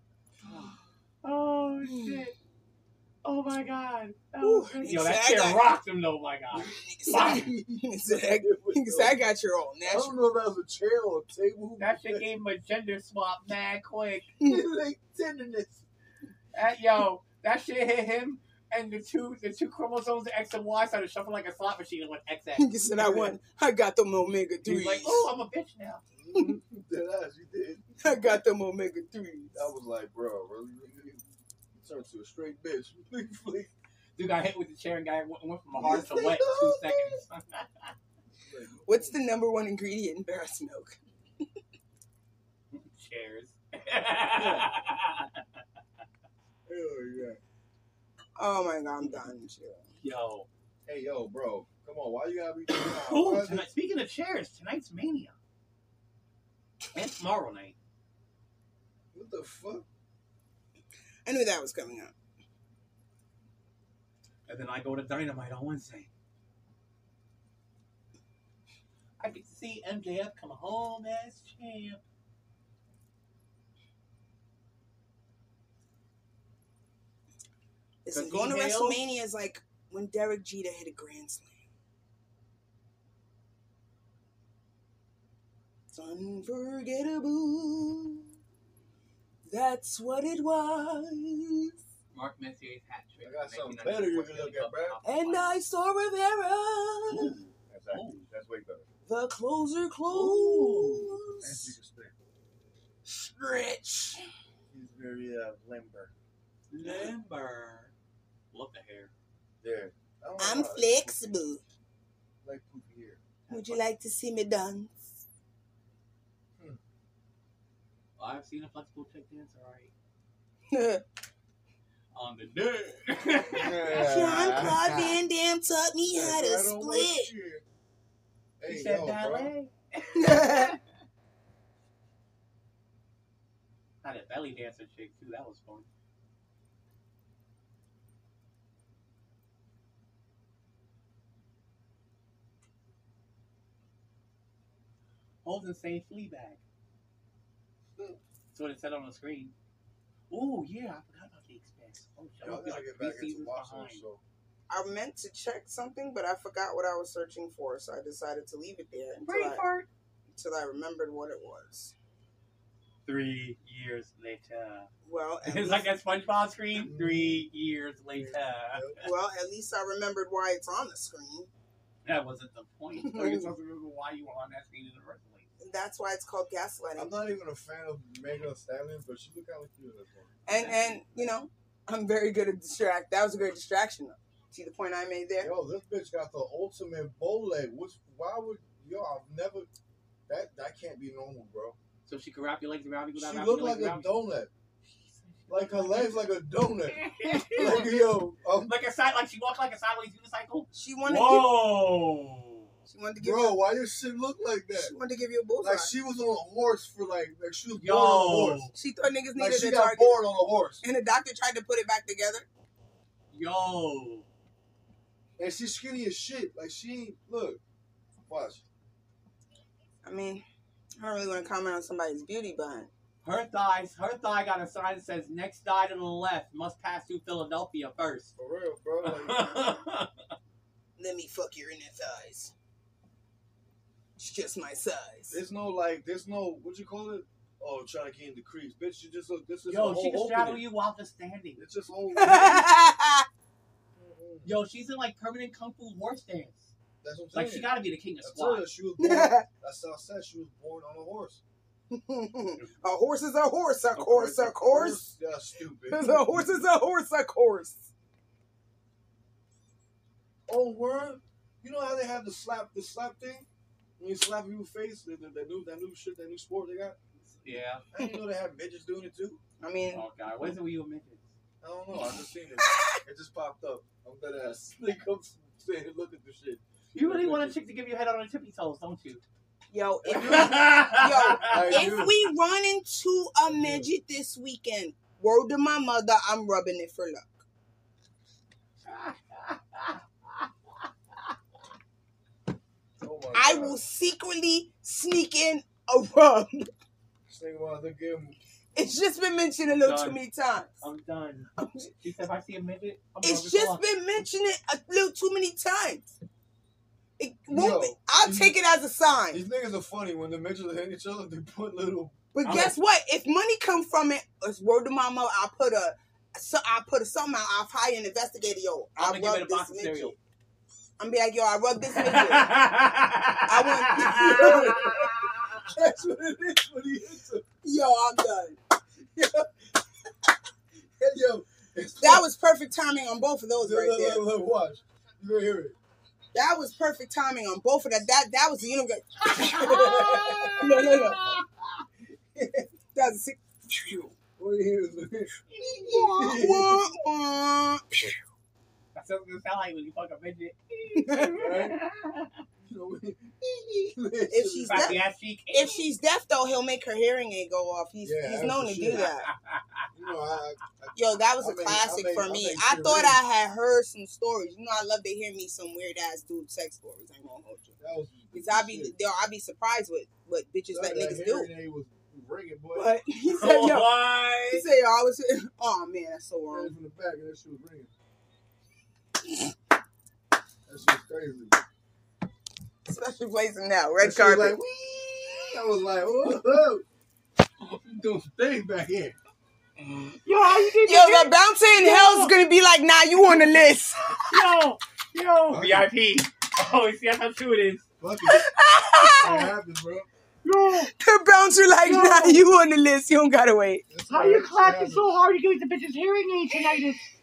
Oh, hmm. shit. Oh, my God. That Ooh, was crazy. Yo, that I shit got- rocked him, though, my God. Fire. Nigga said, I- nigga said, "I got your own I don't know if that was a chair or a table. That shit gave him a gender swap mad quick. It's like tenderness. That, yo, that shit hit him. and the two the two chromosomes, the X and Y, started shuffling like a slot machine and went XX. You said I won. I got them omega He's threes. like, oh, I'm a bitch now. Dead ass, you did. I got them omega threes. I was like, bro, really? You turned to a straight bitch. Like, Dude got hit with the chair and guy went, went from a hard to wet two seconds. What's the number one ingredient in Barrett's milk? Chairs. Hell yeah. Oh my god, I'm done. Chill. Yo. Hey, yo, bro. Come on, why you gotta be doing that? Oh, tonight, speaking of chairs, tonight's Mania. And tomorrow night. What the fuck? I knew that was coming up. And then I go to Dynamite on Wednesday. I get to see MJF come home as champ. Listen, going to Hill? WrestleMania is like when Derek Jeter hit a grand slam. It's unforgettable. That's what it was. Mark Messier's hat trick. I got something better you can look at, bro. And I saw Rivera. That's actually, that's way better. The closer And close. she can stick. Stretch. He's very uh, limber. Limber. Love the hair. There. I don't know I'm flexible. Like poofy hair. Would you like to see me dance? Well, I've seen a flexible chick dance, alright. Jean On the day. Claude Van Damme taught me how to Right on my split. shit. He said yo, bro. ballet. Had a belly dancer chick too. That was fun. Holden saying Fleabag. That's what it said on the screen. Oh yeah, I forgot about the expense. Oh, shit, I I'll be like three seasons behind. this. I meant to check something, but I forgot what I was searching for, so I decided to leave it there until Brain I, fart. until I remembered what it was. Three years later. Well, It's least, like a SpongeBob screen. Three years later. well, at least I remembered why it's on the screen. That wasn't the point. Or you're supposed to remember why you were on that screen in the first place. And that's why it's called gaslighting. I'm not even a fan of Megan Thee Stallion, but she look kind of cute in this one. And and you know, I'm very good at distract. That was a great distraction. Though. See the point I made there? Yo, this bitch got the ultimate bow leg. Which why would yo? I've never. That that can't be normal, bro. So she could wrap your legs around you She without wrapping looked your like a donut. Like her legs like a donut. Like yo, um, like a side, like she walked like a sideways unicycle. She wanted to Whoa! give, she wanted to give bro, you why your shit look like that? she wanted to give you a bullseye. Like she was on a horse for like like she was Yo. born on a horse. she thought niggas needed a target. Like she a got target, born on a horse. and the doctor tried to put it back together. Yo! And she's skinny as shit. Like she ain't look. Watch. I mean, I don't really want to comment on somebody's beauty, but Her thighs, her thigh got a sign that says "Next thigh to the left must pass through Philadelphia first. For real, bro. Like, let me fuck your inner thighs. It's just my size. there's no like there's no what you call it? Oh, trying to get in the crease. Bitch, you just look this is a Yo, whole she can straddle you while just standing. It's just whole Yo, she's in like permanent kung fu horse dance. That's what I'm saying. Like she gotta be the king of I told squat. her she was born. That's how I said she was born on a horse. a horse is a horse, a course, a course. Yeah, stupid. A horse is a horse, a course. Oh, word. You know how they have the slap, the slap thing? When you slap people's face, that, that, that new, that new shit, that new sport they got. Yeah. I didn't know they have midgets doing it too. I mean, Oh god, when's it were you a midget? I don't know. I just seen it. It just popped up. I'm dead ass. They come saying, look at the shit. You really want a chick to give you a head on her tippy toes, don't you? yo, if, I if we run into a midget this weekend, word to my mother, I'm rubbing it for luck. Oh my I will secretly sneak in a rub. This nigga wanted to. It's just been mentioned a little Done. too many times. I'm done. She said if I see a midget, I'm It's just for been mentioned a little too many times. It won't Yo, be. I'll take it as a sign. These niggas are funny when the midgets are hitting each other. They put little. But I'm guess what? If money come from it, it's word to my mother. I put a So I put something out. I'll hire an investigator. Yo, I I'm gonna give it a box this of cereal. I'm be like, yo, I rubbed this midget. I want- That's what it is when he hits him. yo, I'm done. Hey, yo, That was perfect timing on both of those Look, right look, there. look, look, watch. You gonna hear it. That was perfect timing on both of that. That that was the universe. no, no, no. That was a All you hear That's what it's sound like when you fuck a midget. you If she's deaf, the ass cheek. if she's deaf though, he'll make her hearing aid go off. He's Yeah, he's known to sure. do that. you know, I, I, Yo, that was I a make- classic I make- for me. make I thought. I had heard some stories. You know, I love to hear me some weird ass dude sex stories. I ain't gonna hold you. that was Because I be yo, I be surprised with what bitches let that niggas do. hearing was ringing, boy. But he said, Oh, yo, he boy. said, yo, I was, oh man, that's so wrong. it from the back, and that shit was ringing. That shit was crazy. Special place in now, red That shit was carpet. Like, Wee! I was like, whoa, whoa. doing some things back here. Yo, how you get Yo, the bouncer in hell's gonna be like, nah, you on the list. Yo, yo, VIP. Oh, you see, that's how true it is. Fuck it. What happened, bro? Yo, The bouncer like, Yo. nah, you on the list. You don't gotta wait. That's how you clapping so hard you get the bitch's hearing aid tinnitus?